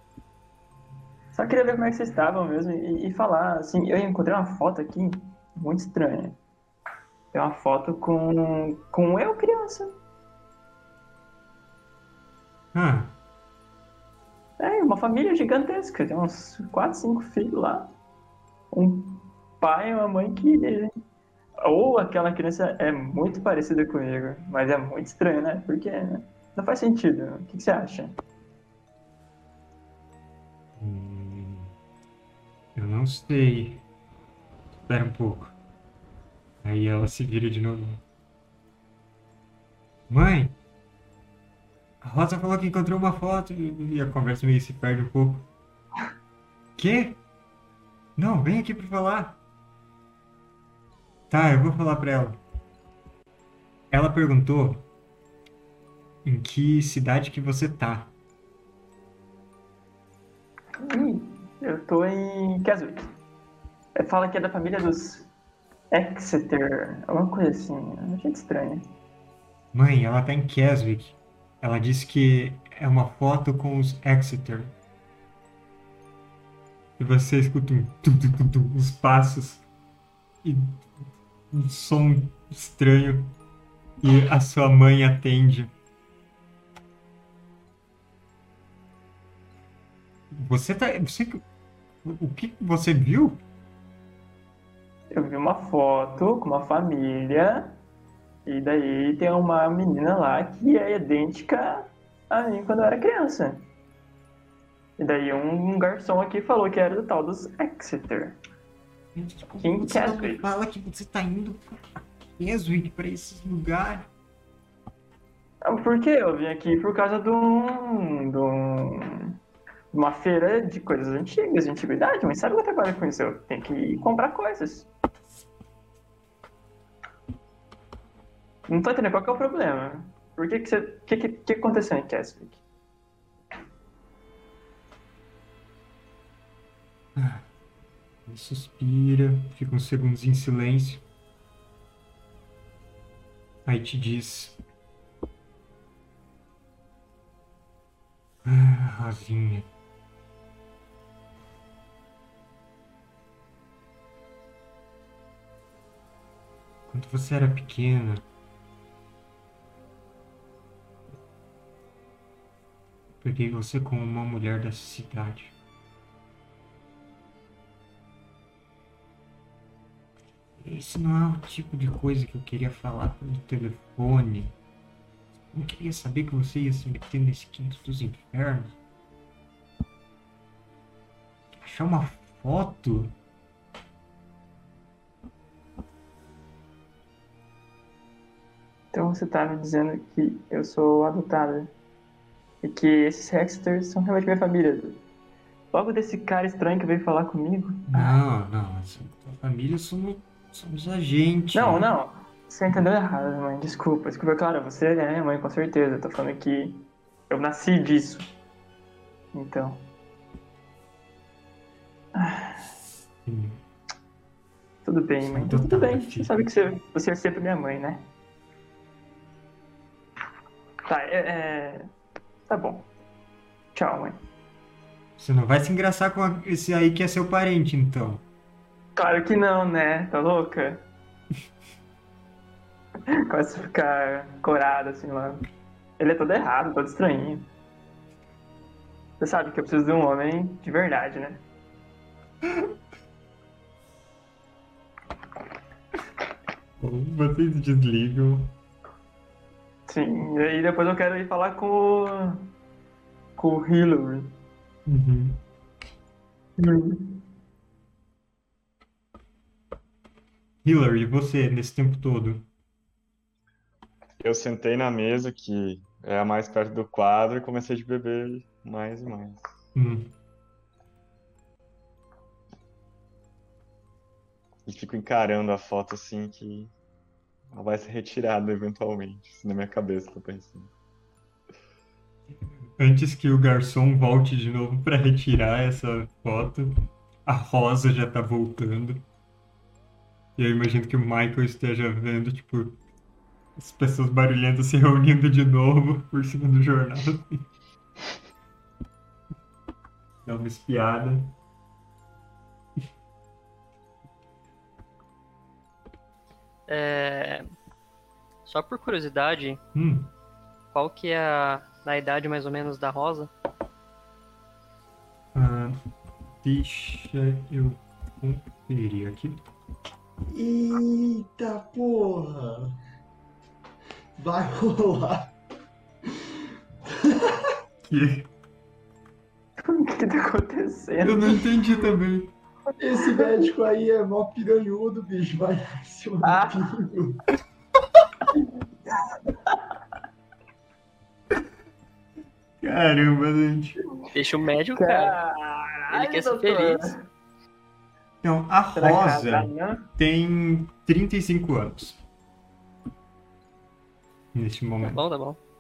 Só queria ver como é que vocês estavam mesmo e, e falar, assim, eu encontrei uma foto aqui muito estranha. É uma foto com, com eu criança. Ah, É, uma família gigantesca, tem uns 4, 5 filhos lá. Um pai e uma mãe que. Ou aquela criança é muito parecida comigo, mas é muito estranho, né? Porque né? não faz sentido. O que, que você acha? Hum, eu não sei. Espera um pouco. Aí ela se vira de novo. Mãe! A Rosa falou que encontrou uma foto e a conversa meio se perde um pouco. Quê? Não, vem aqui pra falar. Tá, eu vou falar pra ela. Ela perguntou em que cidade que você tá. Ih, eu tô em Keswick. É, Fala que é da família dos Exeter, alguma coisa assim. É gente estranha. Mãe, ela tá em Keswick. Ela disse que é uma foto com os Exeter. E você escuta um tum, tum, tum, tum, passos e um som estranho. E a sua mãe atende. Você tá. Você, o que você viu? Eu vi uma foto com uma família, e daí tem uma menina lá que é idêntica a mim quando eu era criança. E daí um garçom aqui falou que era do tal dos Exeter. Quem você não Keswick? fala que você tá indo pra Keswick, pra esses lugares. Por quê? Eu vim aqui por causa de um. de um- uma feira de coisas antigas, de antiguidade, mas sabe o que eu trabalho com isso? Eu tenho que comprar coisas. Não tô entendendo qual é o problema. Por que que você. O que, que, que aconteceu em Keswick? Ele suspira, fica uns segundos em silêncio. Aí te diz. Ah, Rosinha. Quando você era pequena, peguei você como uma mulher dessa cidade. Esse não é o tipo de coisa que eu queria falar pelo telefone. Não queria saber que você ia se meter nesse quinto dos infernos. Achar uma foto? Então você tá me dizendo que eu sou adotada. E que esses Hexters são realmente minha família. Logo desse cara estranho que veio falar comigo. Não, não. Tua família somos, somos a gente. Não, não. Você entendeu errado, mãe. Desculpa. Desculpa, claro, você é minha mãe, com certeza. Eu tô falando que eu nasci disso. Então. Sim. Tudo bem, mãe. Tudo bem. Você sabe que você, você é sempre minha mãe, né? Tá, é, é... Tá bom. Tchau, mãe. Você não vai se engraçar com esse aí que é seu parente, então. Claro que não, né? Tá louca? A ficar corado assim lá. Ele é todo errado, todo estranho. Você sabe que eu preciso de um homem de verdade, né? Vocês desligam. Sim, e aí depois eu quero ir falar com o. com o Hillary. Uhum. Hillary, você, nesse tempo todo? Eu sentei na mesa, que é a mais perto do quadro, e comecei a beber mais e mais. Hum. E fico encarando a foto assim que ela vai ser retirada eventualmente. Assim, na minha cabeça, tô pensando. Antes que o garçom volte de novo pra retirar essa foto, a Rosa já tá voltando. E eu imagino que o Michael esteja vendo, tipo, as pessoas barulhentas se reunindo de novo por cima do jornal. Dá uma espiada. É, Só por curiosidade, Hum, qual que é a, a idade mais ou menos da Rosa? ah, deixa eu conferir aqui. Eita porra! Vai rolar. Que O que tá acontecendo? eu não entendi também. Esse médico aí é mó piranhudo, bicho. Vai cima do Ah. Caramba, gente. Deixa o médico, cara. Caralho, Ele quer ser feliz. Então, a que Rosa não? tem 35 anos. Neste Tá momento. bom, tá bom.